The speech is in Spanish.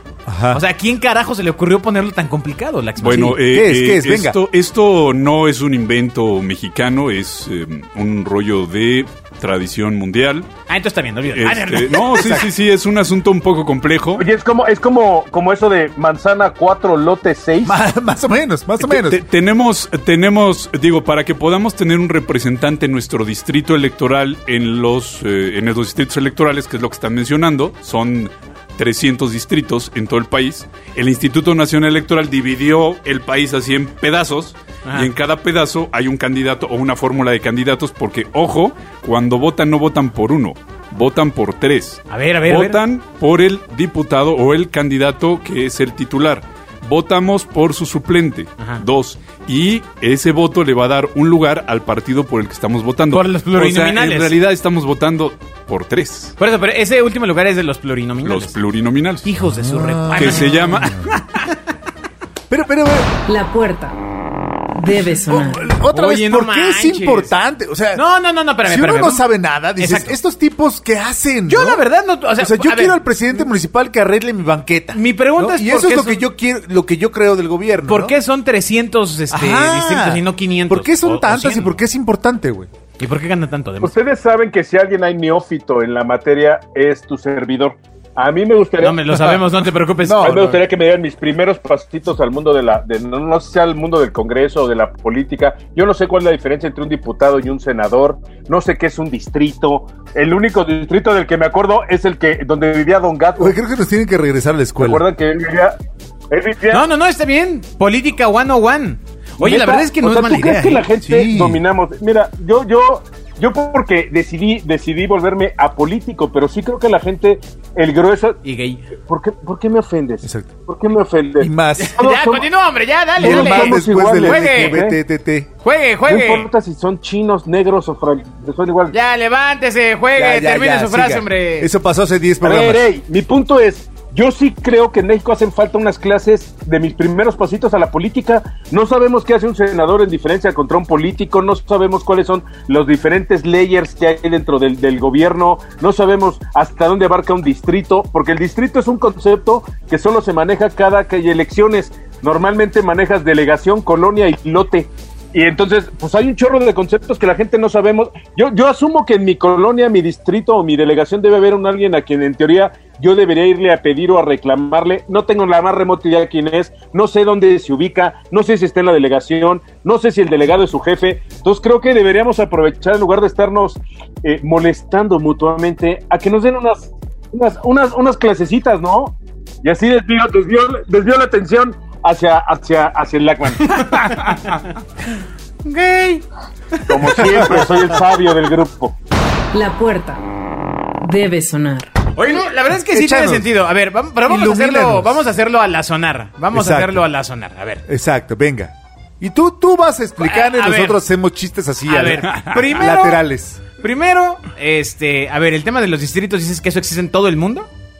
Ajá. O sea, ¿a quién carajo se le ocurrió ponerlo tan complicado, Laxman? Bueno, Sí. eh, ¿Qué es? eh, ¿Qué es? Venga. Esto, esto no es un invento mexicano, es eh, un rollo de tradición mundial. Ah, entonces está bien, no olvides. Ah, no, no. Este, no, sí, sí, sí, es un asunto un poco complejo. Oye, es como, es como, como eso de manzana 4, lote 6. Ma- más o menos, más o Te- menos. te- tenemos, tenemos, digo, para que podamos tener un representante en nuestro distrito electoral, en los, eh, en los distritos electorales, que es lo que están mencionando, son 300 distritos en todo el país. El Instituto Nacional Electoral dividió el país así en pedazos. Ajá. Y en cada pedazo hay un candidato o una fórmula de candidatos, porque, ojo, cuando votan no votan por uno, votan por tres. A ver, a ver, a ver. Votan por el diputado o el candidato que es el titular. Votamos por su suplente, Ajá. dos. Y ese voto le va a dar un lugar al partido por el que estamos votando. Por los O sea, plurinominales. en realidad estamos votando por tres, Por eso, pero ese último lugar es de los plurinominales. los plurinominales. Hijos de su re... Ah, que no, se no, llama... Pero, pero, pero, La puerta debe sonar. otra Oye, vez, no ¿por qué es manches. importante? O sea, No, no, no, no, espérame, si uno espérame. no sabe nada, dices, Exacto. ¿estos tipos qué hacen? Yo no? la verdad no... O sea, O sea, yo a ver, quiero al presidente municipal que arregle mi banqueta. Mi pregunta es Y por eso qué es lo son- que yo quiero, lo que yo creo del gobierno. ¿Por ¿no? qué son 300 este, Ajá. distritos y no 500? ¿Por qué son O- o tantas 100? y por qué es importante, güey? ¿Y por qué gana tanto además? Ustedes saben que si alguien hay neófito en la materia, es tu servidor. A mí me gustaría. No, me lo sabemos, no te preocupes. A No, mí me gustaría que me dieran mis primeros pasitos al mundo de la, de- no, no sé, al mundo del Congreso o de la política. Yo no sé cuál es la diferencia entre un diputado y un senador. No sé qué es un distrito. El único distrito del que me acuerdo es el que donde vivía Don Gato. Güey, creo que nos tienen que regresar a la escuela. ¿Recuerdan que él vivía? Él vivía No, no, no, está bien. Política 101. Oye, la Neta, verdad es que o no sea, es mala ¿tú crees idea. que la ¿eh? gente Sí. dominamos? Mira, yo, yo, yo porque decidí, decidí volverme apolítico, pero sí creo que la gente, el grueso, ¿eh? Y gay. ¿por qué, por qué me ofendes? Exacto. ¿Por qué me ofendes? Y más. Todos Ya, somos- continúa, hombre, ya, dale, Y Pero dale. más somos después del iguales, juegue. LGBTT. Juegue, No juegue. importa si son chinos, negros o franceses, son igual. Ya, levántese, juegue, Ya, ya, termine ya, su frase, siga. hombre. Eso pasó hace 10 A ver, eh, programas. ey, mi punto es, yo sí creo que en México hacen falta unas clases de mis primeros pasitos a la política. No sabemos qué hace un senador en diferencia contra un político, no sabemos cuáles son los diferentes layers que hay dentro del, del gobierno, no sabemos hasta dónde abarca un distrito, porque el distrito es un concepto que solo se maneja cada que hay elecciones. Normalmente manejas delegación, colonia y lote. Y entonces, pues hay un chorro de conceptos que la gente no sabemos. Yo, yo asumo que en mi colonia, mi distrito o mi delegación debe haber un alguien a quien en teoría yo debería irle a pedir o a reclamarle. No tengo la más remota idea de quién es, no sé dónde se ubica, no sé si está en la delegación, no sé si el delegado es su jefe. Entonces creo que deberíamos aprovechar en lugar de estarnos eh, molestando mutuamente a que nos den unas, unas, unas, unas clasecitas, ¿no? Y así desvió, desvió, desvió la atención hacia, hacia, hacia el Lackman. Gay. Como siempre, soy el sabio del grupo. La puerta debe sonar. Oye, no, la verdad es que sí Échanos. tiene sentido. A ver, vamos, pero vamos a hacerlo, Ilumínanos. vamos a hacerlo a la sonar. Vamos a Exacto. hacerlo a la sonar. A ver. Exacto, venga. Y tú, tú vas a explicar y Eh, A ver. nosotros hacemos chistes así A al- ver, primero- laterales. Primero, este, a ver, el tema de los distritos, ¿dices que eso existe en todo el mundo?